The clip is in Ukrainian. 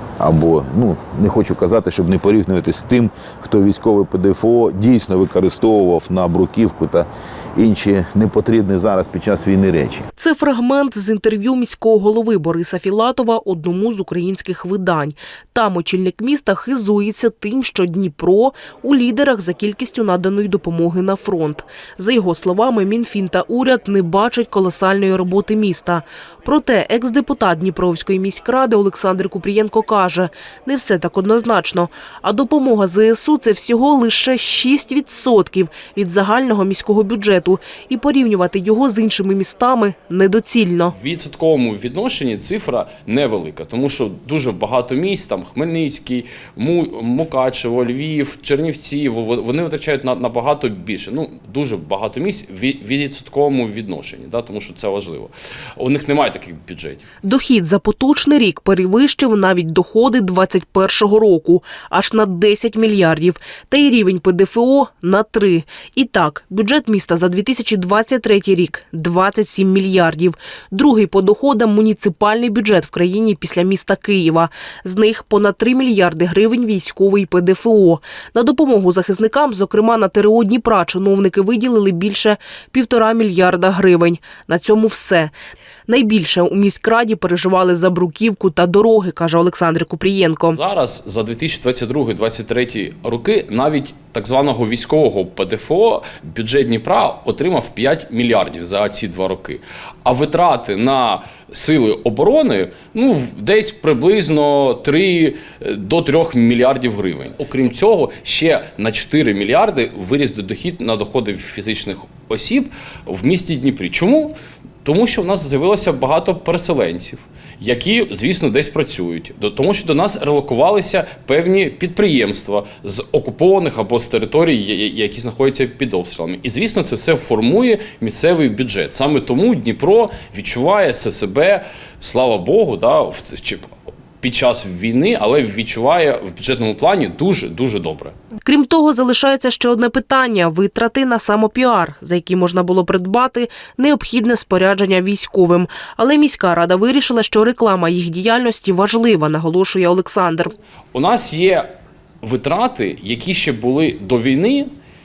Або ну не хочу казати, щоб не порівнювати з тим, хто військовий ПДФО дійсно використовував на бруківку та інші непотрібні зараз під час війни речі. Це фрагмент з інтерв'ю міського голови Бориса Філатова одному з українських видань. Там очільник міста хизується тим, що Дніпро у лідерах за кількістю наданої допомоги на фронт. За його словами, Мінфін та уряд не бачать колосальної роботи міста. Проте екс-депутат Дніпровської міськради Олександр Купрієнко каже, не все так однозначно. А допомога ЗСУ це всього лише 6% від загального міського бюджету, і порівнювати його з іншими містами недоцільно. В відсотковому відношенні цифра невелика, тому що дуже багато міст, там Хмельницький, Мукачево, Львів, Чернівці, вони витрачають на- набагато більше. Ну, дуже багато місць в ві- відсотковому відношенні, да, тому що це важливо. У них немає таких бюджетів. Дохід за поточний рік перевищив навіть доходи 21-го року, аж на 10 мільярдів, та й рівень ПДФО на 3. І так, бюджет міста за 2023 рік – 27 мільярдів. Другий по доходам муніципальний бюджет в країні після міста Києва. З них понад 3 мільярди гривень військовий ПДФО. На допомогу захисникам, зокрема на ТРО Дніпра, чиновники виділили більше півтора мільярда гривень. На цьому все. Найбільше у міськраді переживали за бруківку та дороги, каже Олександр Купрієнко. Зараз за 2022-2023 роки навіть так званого військового ПДФО бюджет Дніпра отримав 5 мільярдів за ці два роки. А витрати на сили оборони ну десь приблизно 3 до 3 мільярдів гривень. Окрім цього, ще на 4 мільярди виріс дохід на доходи фізичних осіб в місті Дніпрі. Чому? Тому що в нас з'явилося багато переселенців, які, звісно, десь працюють. До- Тому що до нас релокувалися певні підприємства з окупованих або з територій, які знаходяться під обстрілами. І, звісно, це все формує місцевий бюджет. Саме тому Дніпро відчуває себе, слава Богу, да, в під час війни, але відчуває в бюджетному плані дуже дуже добре. Крім того, залишається ще одне питання: витрати на самопіар, за які можна було придбати необхідне спорядження військовим. Але міська рада вирішила, що реклама їх діяльності важлива, наголошує Олександр. У нас є витрати, які ще були до війни.